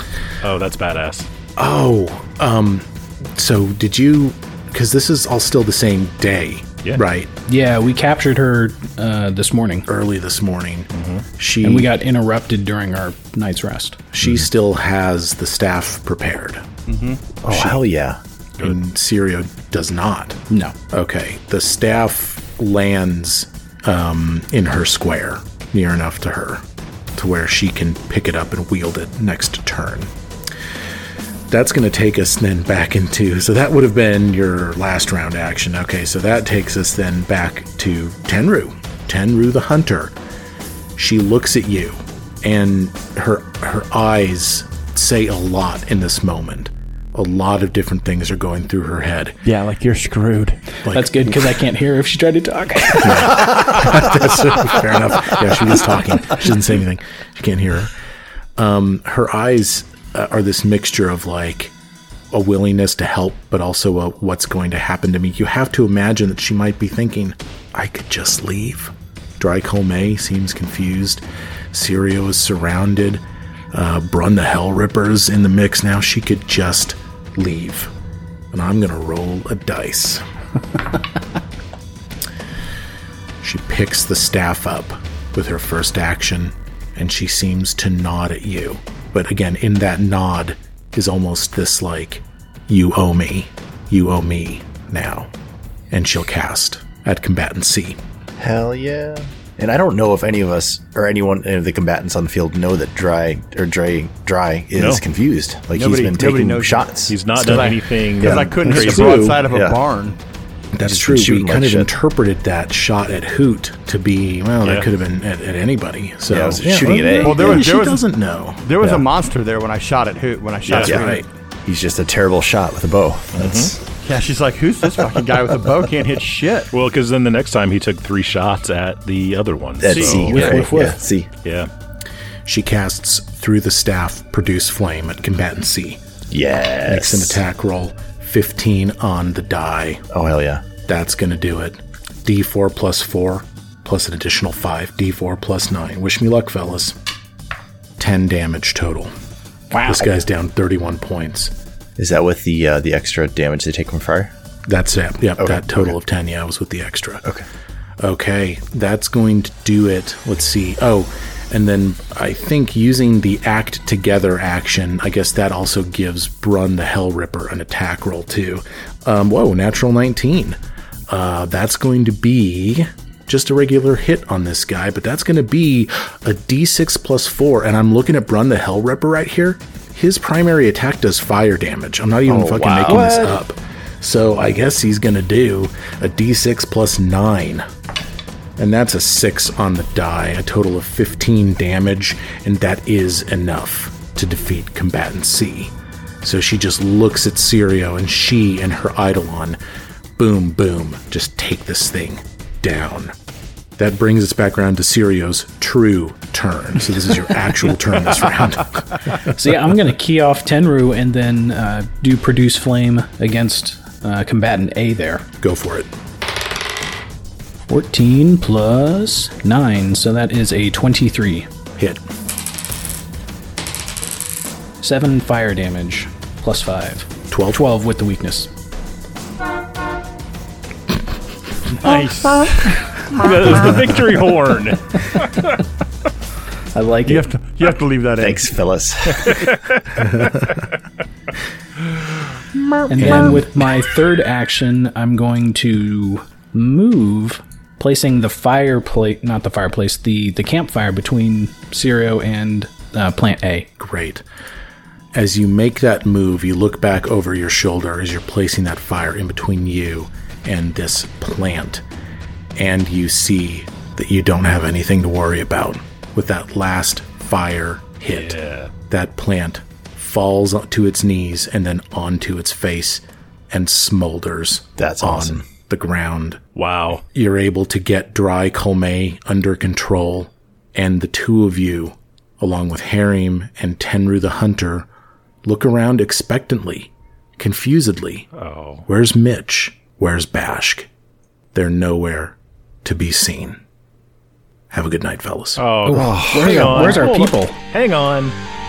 Oh, that's badass. Oh, um, so did you? Because this is all still the same day, Yeah. right? Yeah, we captured her uh, this morning, Early this morning, Mm-hmm. she and we got interrupted during our night's rest. she still has the staff prepared, Oh hell yeah! and Sirio does not. No. Okay, the staff lands um, in her square, near enough to her, to where she can pick it up and wield it next turn. That's going to take us then back into. So that would have been your last round action. Okay, so that takes us then back to Tenru. Tenru the hunter. She looks at you, and her her eyes say a lot in this moment. A lot of different things are going through her head. Yeah, like you're screwed. Like, That's good because I can't hear if she tried to talk. That's fair enough. Yeah, she was talking. She doesn't say anything. She can't hear her. Um, her eyes uh, are this mixture of like a willingness to help, but also a what's going to happen to me. You have to imagine that she might be thinking, I could just leave. Drycol May seems confused. Sirio is surrounded. Uh, Brun the Hell Ripper's in the mix now. She could just leave. And I'm going to roll a dice. She picks the staff up with her first action, and she seems to nod at you. But again, in that nod is almost this like, you owe me, you owe me now. And she'll cast at combatant C. Hell yeah! And I don't know if any of us or anyone any of the combatants on the field know that dry or dry dry is No. confused. Nobody- Like he's been nobody taking knows shots. He's not Because done I- anything. Because I couldn't hit the crazy. broadside of a Yeah. barn. That's Just true. been shooting We like kind of shit. interpreted that shot at Hoot to be well, Yeah. that could have been at, at anybody. So Yeah, it was shooting at A. Well, Well, there there was- she there was- doesn't know. There was a monster there when I shot at Hoot. When I shot Yeah. Mm-hmm. at Yeah. Hoot. Right. He's just a terrible shot with a bow. That's Yeah, she's like, who's this fucking guy with a bow? Can't hit shit. Well, because then the next time he took three shots at the other one. that's so- C. whiff, right? whiff, whiff. Yeah, C. Yeah. She casts through the staff, produce flame at combatant C. Makes an Yes. attack roll, 15 on the die. Oh hell yeah! That's going to do it. D4 plus 4 plus an additional 5. D4 plus 9. Wish me luck, fellas. 10 damage total. wow. This guy's down 31 points. Is that with the uh, the extra damage they take from fire? That's it. Yep, that total of 10. Yeah, I was with the extra. Okay. Okay, that's going to do it. Let's see. Oh, and then I think using the act together action, I guess that also gives Brun the Hell Ripper an attack roll too. Um, whoa, natural 19. Uh, that's going to be just a regular hit on this guy, but that's going to be a d6 plus 4. And I'm looking at Brun the Hell Ripper right here. His primary attack does fire damage. I'm not even fucking making this up. So I guess he's going to do a d6 plus 9. And that's a 6 on the die, a total of 15 damage, and that is enough to defeat Combatant C. So she just looks at Sirio, and she and her Eidolon, boom, boom, just take this thing down. That brings us back around to Sirio's true turn. So this is your actual turn this round. So yeah, I'm gonna key off Tenru and then uh, do produce flame against uh, combatant A there. Go for it. 14 plus nine, so that is a 23. Hit. Seven fire damage, plus five. 12. 12 with the weakness. Nice. That is the victory horn. I like You it. have to you have to leave that Thanks, fellas. And then with my third action, I'm going to move, placing the fireplace, not the fireplace, the the campfire between Sirio and uh, Plant A. Great. As you make that move, you look back over your shoulder as you're placing that fire in between you and this plant, and you see that you don't have anything to worry about with that last fire hit. That plant falls to its knees and then onto its face and smolders That's on awesome. the ground Wow. you're able to get Dry Colme under control, and the two of you, along with Harim and Tenru the Hunter, look around expectantly, confusedly. Oh. Where's Mitch? Where's Bashk? They're nowhere to be seen. Have a good night, fellas. Oh. Where's hang our, on. where's our Hold on. people? Hang on.